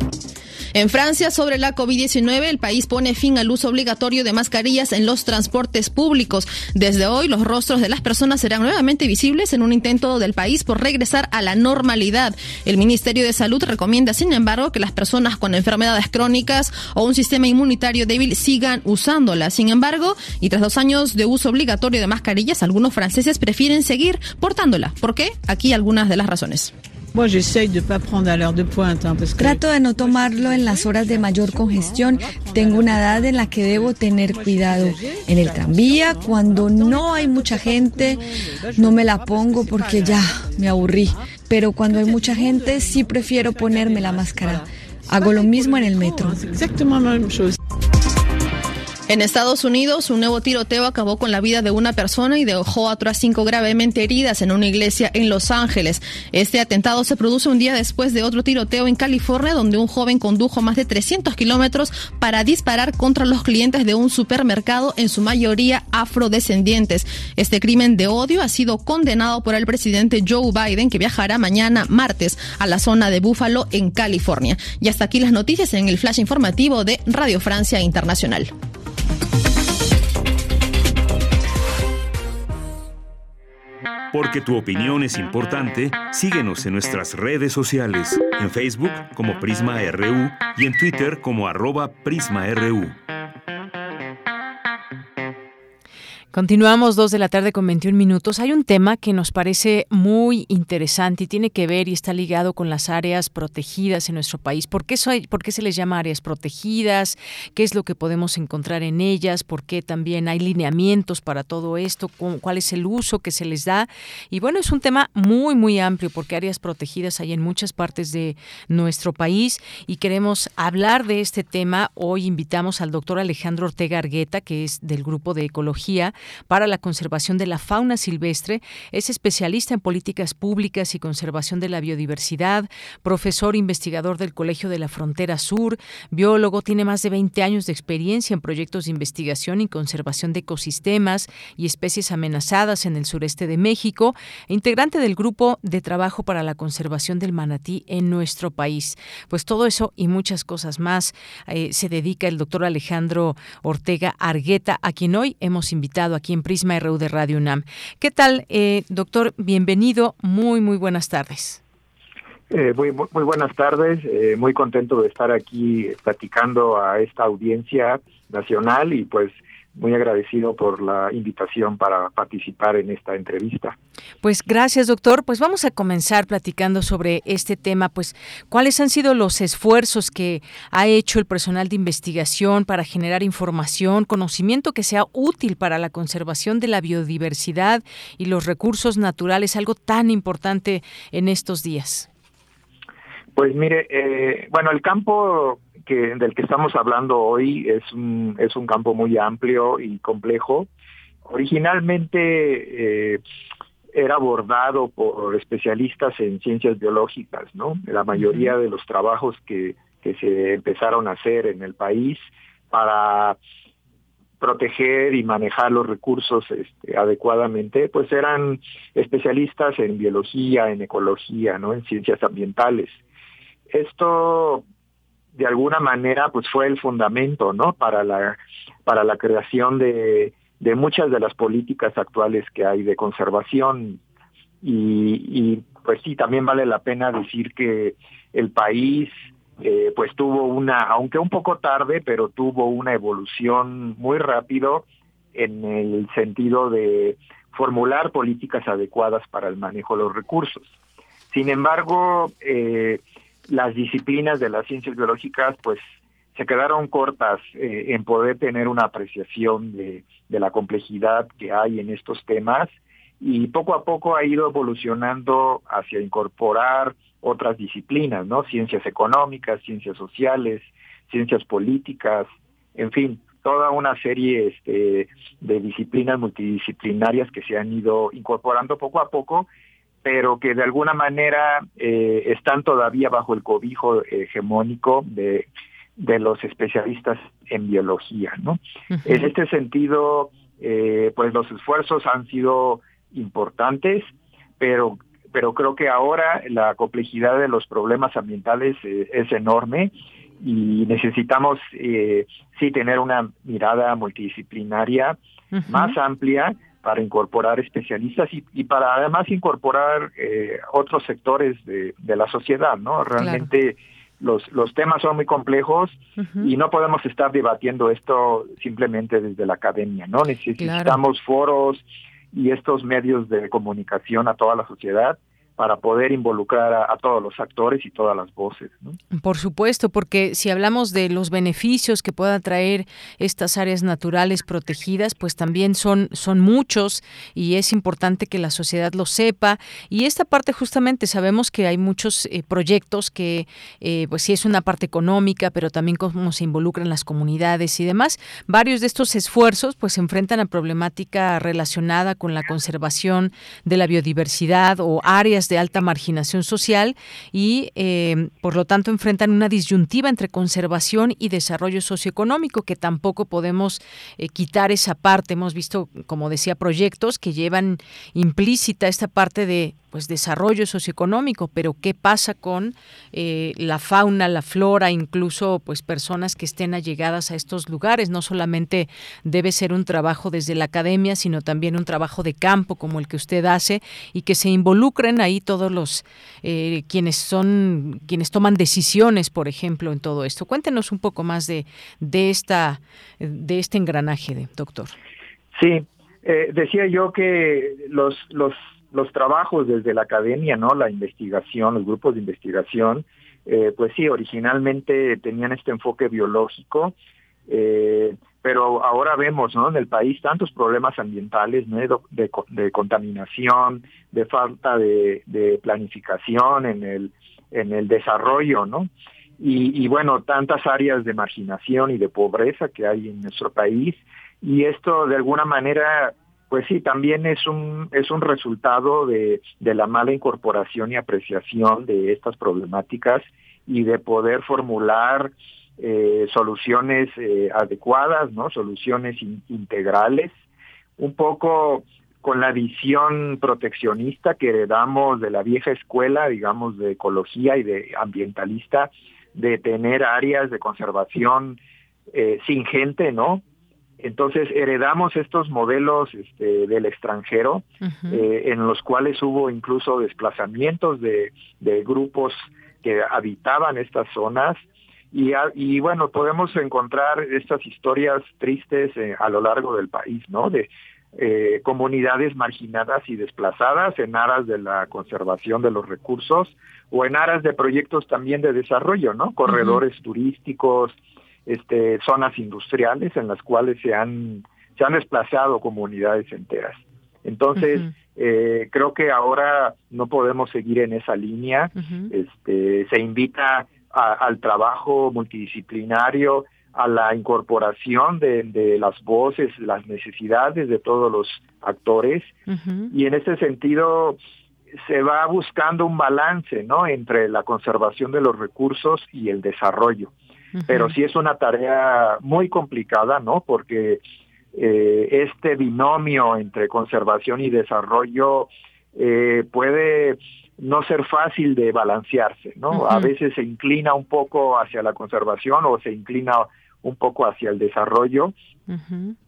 En Francia, sobre la COVID-19, el país pone fin al uso obligatorio de mascarillas en los transportes públicos. Desde hoy, los rostros de las personas serán nuevamente visibles en un intento del país por regresar a la normalidad. El Ministerio de Salud recomienda, sin embargo, que las personas con enfermedades crónicas o un sistema inmunitario débil sigan usándolas. Sin embargo, y tras dos años de uso obligatorio de mascarillas, algunos franceses prefieren seguir portándola. ¿Por qué? Aquí algunas de las razones. Trato de no tomarlo en las horas de mayor congestión. Tengo una edad en la que debo tener cuidado. En el tranvía, cuando no hay mucha gente, no me la pongo porque ya me aburrí. Pero cuando hay mucha gente, sí prefiero ponerme la máscara. Hago lo mismo en el metro. En Estados Unidos, un nuevo tiroteo acabó con la vida de una persona y dejó a otras cinco gravemente heridas en una iglesia en Los Ángeles. Este atentado se produce un día después de otro tiroteo en California, donde un joven condujo más de 300 kilómetros para disparar contra los clientes de un supermercado, en su mayoría afrodescendientes. Este crimen de odio ha sido condenado por el presidente Joe Biden, que viajará mañana martes a la zona de Buffalo, en California. Y hasta aquí las noticias en el flash informativo de Radio Francia Internacional. Porque tu opinión es importante, síguenos en nuestras redes sociales, en Facebook como Prisma RU y en Twitter como arroba PrismaRU. Continuamos dos de la tarde con 21 minutos. Hay un tema que nos parece muy interesante y tiene que ver y está ligado con las áreas protegidas en nuestro país. ¿Por qué, soy, ¿Por qué se les llama áreas protegidas? ¿Qué es lo que podemos encontrar en ellas? ¿Por qué también hay lineamientos para todo esto? ¿Cuál es el uso que se les da? Y bueno, es un tema muy, muy amplio porque áreas protegidas hay en muchas partes de nuestro país y queremos hablar de este tema. Hoy invitamos al doctor Alejandro Ortega Argueta, que es del Grupo de Ecología para la conservación de la fauna silvestre. Es especialista en políticas públicas y conservación de la biodiversidad, profesor investigador del Colegio de la Frontera Sur, biólogo, tiene más de 20 años de experiencia en proyectos de investigación y conservación de ecosistemas y especies amenazadas en el sureste de México, integrante del grupo de trabajo para la conservación del manatí en nuestro país. Pues todo eso y muchas cosas más eh, se dedica el doctor Alejandro Ortega Argueta, a quien hoy hemos invitado aquí en Prisma RU de Radio UNAM. ¿Qué tal, eh, doctor? Bienvenido. Muy, muy buenas tardes. Eh, muy, muy, buenas tardes, eh, muy contento de estar aquí platicando a esta audiencia nacional y pues muy agradecido por la invitación para participar en esta entrevista. Pues gracias, doctor. Pues vamos a comenzar platicando sobre este tema. Pues, ¿cuáles han sido los esfuerzos que ha hecho el personal de investigación para generar información, conocimiento que sea útil para la conservación de la biodiversidad y los recursos naturales, algo tan importante en estos días? Pues mire, eh, bueno, el campo que del que estamos hablando hoy es un es un campo muy amplio y complejo. Originalmente eh, era abordado por especialistas en ciencias biológicas, ¿no? La mayoría de los trabajos que, que se empezaron a hacer en el país para proteger y manejar los recursos este, adecuadamente, pues eran especialistas en biología, en ecología, ¿no? En ciencias ambientales. Esto de alguna manera pues fue el fundamento no para la para la creación de, de muchas de las políticas actuales que hay de conservación. Y, y pues sí también vale la pena decir que el país eh, pues tuvo una aunque un poco tarde pero tuvo una evolución muy rápido en el sentido de formular políticas adecuadas para el manejo de los recursos. Sin embargo eh, las disciplinas de las ciencias biológicas pues se quedaron cortas eh, en poder tener una apreciación de, la complejidad que hay en estos temas y poco a poco ha ido evolucionando hacia incorporar otras disciplinas, ¿no? Ciencias económicas, ciencias sociales, ciencias políticas, en fin, toda una serie este, de disciplinas multidisciplinarias que se han ido incorporando poco a poco pero que de alguna manera eh, están todavía bajo el cobijo hegemónico de, de los especialistas en biología, ¿no? Uh -huh. En este sentido, eh, pues los esfuerzos han sido importantes, pero pero creo que ahora la complejidad de los problemas ambientales eh, es enorme y necesitamos eh, sí tener una mirada multidisciplinaria uh -huh. más amplia para incorporar especialistas y, y para además incorporar eh, otros sectores de, de, la sociedad, ¿no? Realmente claro. los, los temas son muy complejos uh -huh. y no podemos estar debatiendo esto simplemente desde la academia, ¿no? Necesitamos claro. foros y estos medios de comunicación a toda la sociedad para poder involucrar a, todos los actores y todas las voces. Por supuesto, porque si hablamos de los beneficios que puedan traer estas áreas naturales protegidas, pues también son, son muchos y es importante que la sociedad lo sepa. Y esta parte justamente sabemos que hay muchos eh, proyectos que, eh, pues sí es una parte económica, pero también cómo se involucran las comunidades y demás. Varios de estos esfuerzos pues se enfrentan a problemática relacionada con la conservación de la biodiversidad o áreas de alta marginación social y, eh, por lo tanto, enfrentan una disyuntiva entre conservación y desarrollo socioeconómico, que tampoco podemos eh, quitar esa parte. Hemos visto, como decía, proyectos que llevan implícita esta parte de pues desarrollo socioeconómico, pero qué pasa con eh, la fauna, la flora, incluso pues personas que estén allegadas a estos lugares. No solamente debe ser un trabajo desde la academia, sino también un trabajo de campo como el que usted hace y que se involucren ahí todos los eh, quienes son quienes toman decisiones, por ejemplo, en todo esto. Cuéntenos un poco más de de esta de este engranaje, de, doctor. Sí, Eh, decía yo que los, los, los trabajos desde la academia, ¿no? La investigación, los grupos de investigación, eh, pues sí, originalmente tenían este enfoque biológico, eh, pero ahora vemos ¿no? en el país tantos problemas ambientales ¿no? de, contaminación, de falta de, de, planificación en el, en el desarrollo, ¿no? Y, y, bueno, tantas áreas de marginación y de pobreza que hay en nuestro país, y esto de alguna manera, pues sí, también es un, es un resultado de, de la mala incorporación y apreciación de estas problemáticas y de poder formular eh, soluciones eh, adecuadas, ¿no? Soluciones in integrales, un poco con la visión proteccionista que heredamos de la vieja escuela, digamos, de ecología y de ambientalista, de tener áreas de conservación eh, sin gente, ¿no? Entonces heredamos estos modelos este, del extranjero, uh -huh. eh, en los cuales hubo incluso desplazamientos de, de grupos que habitaban estas zonas, y, y, bueno, podemos encontrar estas historias tristes eh, a lo largo del país, ¿no? De eh, comunidades marginadas y desplazadas en aras de la conservación de los recursos o en aras de proyectos también de desarrollo, ¿no? Corredores uh -huh. turísticos, este, zonas industriales en las cuales se han, se han desplazado comunidades enteras. Entonces, uh -huh. eh, creo que ahora no podemos seguir en esa línea. Uh -huh. este, se invita a, al trabajo multidisciplinario, a la incorporación de, de, las voces, las necesidades de todos los actores. Uh -huh. Y en ese sentido se va buscando un balance ¿no? entre la conservación de los recursos y el desarrollo. Uh -huh. Pero sí es una tarea muy complicada, ¿no? Porque eh, este binomio entre conservación y desarrollo eh, puede no ser fácil de balancearse, ¿no? Uh -huh. A veces se inclina un poco hacia la conservación o se inclina un poco hacia el desarrollo. Uh -huh.